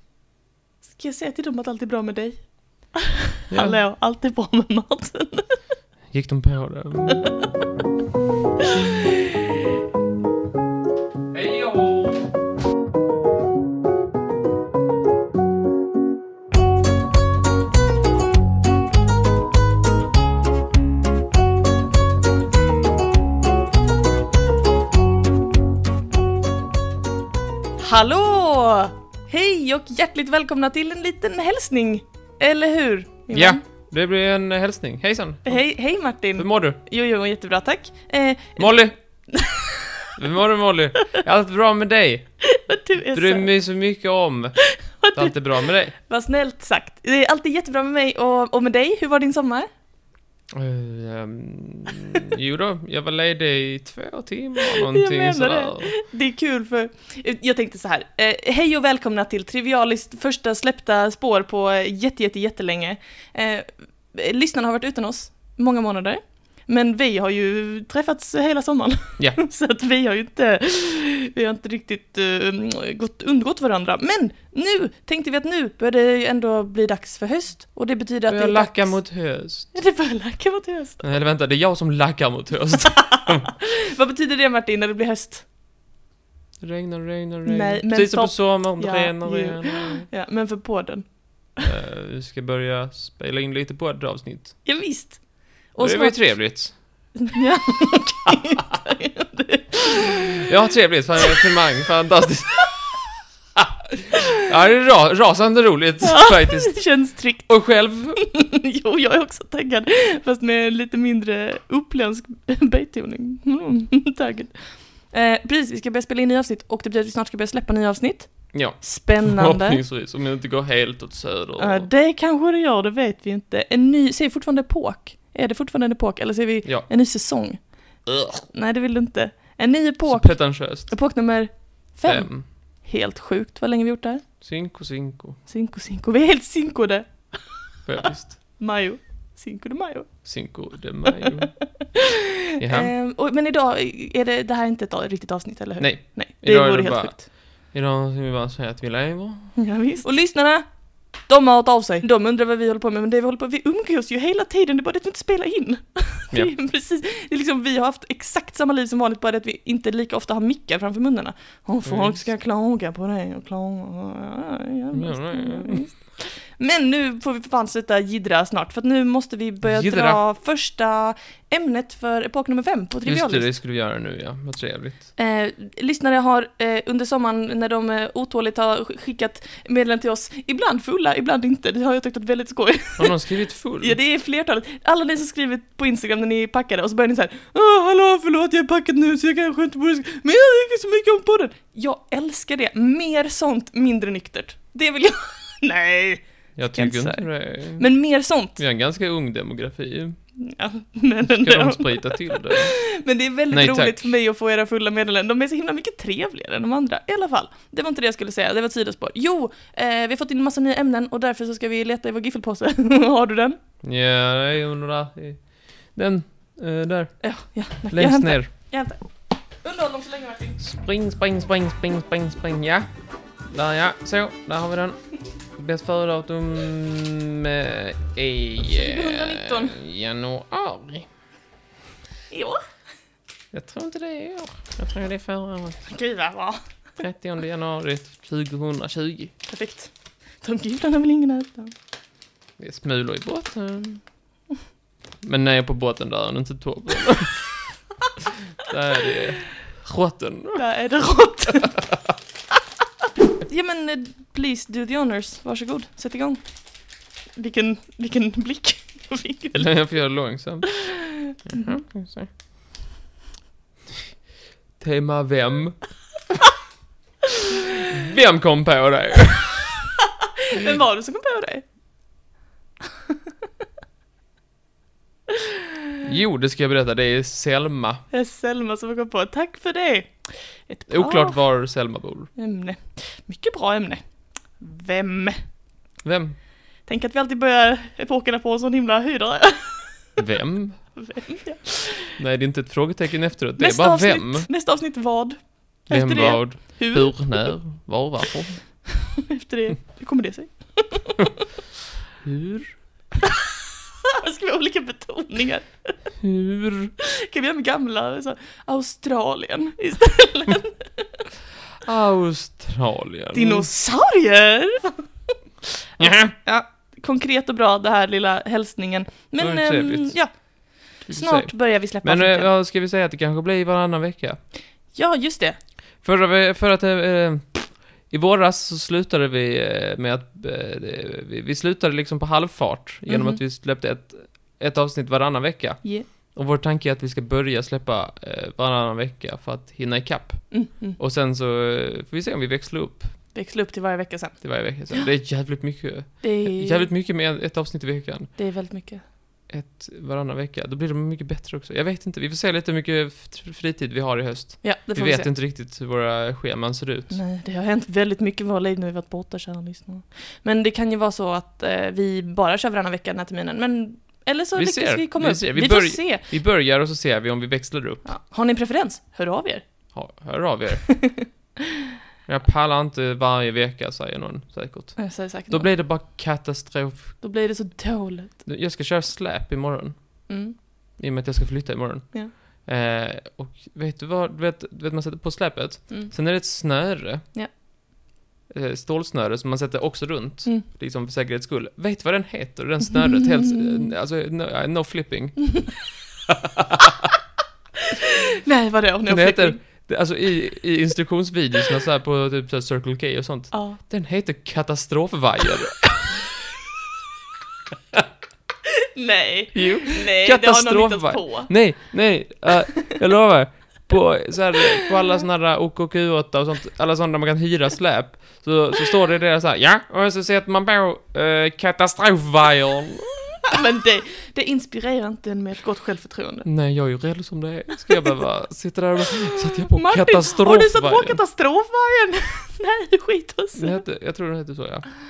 Ska jag säga till dem att allt är bra med dig? Ja. Hallå, allt är bra med Martin. Gick de på det? Hej Hallå! Hej och hjärtligt välkomna till en liten hälsning. Eller hur? min Ja, vän? det blir en hälsning. Hejsan! Hej, hej Hur Martin. mår du? Jo, jo, jättebra tack. Eh, Molly! Hur mår du Molly? Allt bra med dig? du är Bryr så... mig så mycket om. att Allt är bra med dig? Vad snällt sagt. Det är alltid jättebra med mig och, och med dig. Hur var din sommar? Uh, um, jo då, jag var ledig i två timmar någonting menar sådär. Det är kul för... Jag tänkte så här. Eh, hej och välkomna till Trivialist första släppta spår på eh, jätte, jätte, jättelänge. Eh, lyssnarna har varit utan oss många månader. Men vi har ju träffats hela sommaren. Ja. så att vi har ju inte, vi har inte riktigt eh, gått, undgått varandra. Men nu tänkte vi att nu börjar det ju ändå bli dags för höst. Och det betyder att Jag det är lackar dags... mot höst. Det börjar lacka mot höst. Eller vänta, det är jag som lackar mot höst. Vad betyder det Martin, när det blir höst? Regnar, regnar, regnar. Nej, men Precis som på stopp. sommaren, Ja, regnar, ju. regnar. regnar. Ja, men för podden. Eh, vi ska börja spela in lite på ett avsnitt. Ja, visst. Och det var ju snart- trevligt. Ja, okej. Ja, trevligt. Fan, evenemang. Fantastiskt. ja, det är ra- rasande roligt Ja. faktiskt. Det känns tryggt. Och själv? Jo, jag är också taggad. Fast med lite mindre uppländsk betoning. Mm, taggad. Eh, precis, vi ska börja spela in nya avsnitt och det betyder att vi snart ska börja släppa nya avsnitt. Ja, Spännande. förhoppningsvis. Om jag inte går helt åt söder. Eh, det kanske det gör, det vet vi inte. En ny, ser vi fortfarande epok? Är det fortfarande en epok eller ser vi Ja. en ny säsong? Ugh, Nej, det vill du inte. En ny Så epok, pretentiöst. epok nummer fem. Fem. Helt sjukt, vad länge vi gjort där. Cinco, cinco. Cinco, cinco, vi är helt cincode. Faktiskt. Mayo. Cinco de mayo. Cinco de mayo. Jaha. Ehm, och, men idag är det, det här är inte ett riktigt avsnitt, eller hur? Nej, Nej det Idag är vore det helt bara- sjukt. idag ska vi bara säga att vi lever. Ja, visst. Och lyssnarna, de har hört av sig. De undrar vad vi håller på med, men det vi håller på vi umgås ju hela tiden, det är bara det att vi inte spelar in. Det är precis, det är liksom, vi har haft exakt samma liv som vanligt, bara det att vi inte lika ofta har mickar framför munnarna. Och Ja, folk visst. ska klaga på dig och klaga. Ja, Mm. ja, visst, Ja, ja, ja. visst. Men nu får vi för fan sluta jiddra snart, för att nu måste vi börja Jiddra. dra första ämnet för epok nummer fem på Just det, Trivialist. det skulle du göra nu ja. Vad trevligt. Eh, lyssnare har eh, under sommaren när de eh, otåligt har sk- skickat meddelanden till oss, ibland fulla, ibland inte. Det har jag tyckt varit väldigt skoj. Har någon skrivit full? ja, det är flertalet. Alla ni som skrivit på Instagram när ni är packade och så börjar ni så här, Åh, hallå, förlåt, jag är packad nu så jag kanske inte borde sk- men jag tycker så mycket om podden. Jag älskar det. Mer sånt, mindre nyktert. Det vill jag. Mm. Nej, Jag kan tycker inte inte det. men mer sånt. Vi har en ganska ung demografi. Ja, men Ska de ändå. sprita till det? Men det är väldigt Nej, roligt tack. för mig att få era fulla meddelanden. De är så himla mycket trevligare än de andra. I alla fall, det var inte det jag skulle säga, det var ett sidospår. Jo, eh, vi har fått in massa nya ämnen och därför så ska vi leta i vår giffelpåse. har du den? Ja, det är under där. i- Den, eh, där. Ja, ja. tack. jag Längst hämtar, ner. Jag hämtar. Underhåll dem så länge Martin. Spring, spring, spring, spring, spring, spring, ja. Där ja, så, där har vi den. Bäst före-datum eh, i... eh, 2019. Januari. Jo, Jag tror inte det är i år. Jag tror det är förra året. gud vad bra. 30 januari 2020. Perfekt. De gudarna vill ingen äta. Det är smulor i båten. Men när jag är på båten där är det inte tårtor. där är det råttan. Där är det råttor. ja men, eh, please do the honors. Varsågod, sätt igång. Vilken, vilken blick. jag fick. Eller jag får göra det långsamt. Jaha, ska vi se. Tema vem? Vem kom på det? Vem var det som kom på det? Jo, det ska jag berätta. Det är Selma. Det är Eh, Selma som kom på. Tack för det! Ett bra Oklart var Selma bor. ämne. Mycket bra ämne. Vem? Vem? Tänk att vi alltid börjar epokerna på en sån himla höjdare. Vem? Vem, ja. Nej, det är inte ett frågetecken efteråt. Det är nästa, bara avsnitt, vem. nästa avsnitt vad? Vem, Efter det, vad, hur? hur, när, var, varför. Efter det, hur kommer det sig? Hur, Ska vi ha olika betoningar? hur. Kan vi göra med gamla, så här, Australien istället? Australien. Dinosaurier! Nja. Ja, konkret och bra det här lilla hälsningen. Men Det var trevligt. ehm, ja, snart börjar vi släppa Men eh, avsnitten. ja, ska vi säga att det kanske blir varannan vecka? Ja, just det. Förra, ve- för att... eh, Eh, I våras så slutade vi eh, med att... Eh, det- vi, vi slutade liksom på halvfart genom Mhm. att vi släppte ett, ett avsnitt varannan vecka. Yeah. Och vår tanke är att vi ska börja släppa eh, varannan vecka för att hinna ikapp. Mm, mm. Och sen så eh, får vi se om vi växlar upp Växla upp till varje vecka sen. till varje vecka sen. Det är jävligt mycket. Det är, Jävligt mycket med ett avsnitt i veckan. det är väldigt mycket. Ett varannan vecka. Då blir det mycket bättre också. Jag vet inte, vi får se lite hur mycket f- fritid vi har i höst. Ja, det Vi får vi, vet se. inte riktigt hur våra scheman ser ut. Nej, det har hänt väldigt mycket i våra liv när vi varit borta, kära lyssnare. Men det kan ju vara så att eh, vi bara kör varannan vecka den här terminen, men eller så Vi lyckas ser, vi komma vi upp. ser, Vi, vi får börj- se. Vi börjar och så ser vi om vi växlar upp. Ja. Har ni en preferens? Hör av er. Ha, hör av er. Jag pallar inte varje vecka, säger någon säkert. Jag säger säkert Då något. blir det bara katastrof. Då blir det så dåligt. Jag ska köra släp imorgon. Mm. I och med att jag ska flytta imorgon. Ja. Eh, och vet du vad, du vet, du vet man sätter på släpet. Mm. Sen är det ett snöre. Ja. Eh, Stålsnöre som man sätter också runt, Mm. liksom för säkerhets skull. Vet du vad den heter, den snöret? Helt, eh, alltså, no, no flipping. Nej, vadå? No Den heter, det- alltså i, i instruktionsvideorna så här på typ så här Circle K och sånt. Ja. Den heter katastrofvajer. Nej. jo. Nej, det Katastrofvagn. har någon hittat på. Nej, nej, eh, jag lovar. På, så här, på alla sådana där OKQ8 och sånt, alla sådana där man kan hyra släp, så, så står det deras så här, ja, och så sätter man på eh, katastrofvajern. Men det, det inspirerar inte en med ett gott självförtroende. Nej, jag är ju rädd som det är. Ska jag behöva sitta där och bara, satt jag på Martin, Har du satt på katastrofvajern? katastrofvajern? Nej, skit oss. Den hette- Jag tror den hette så, ja.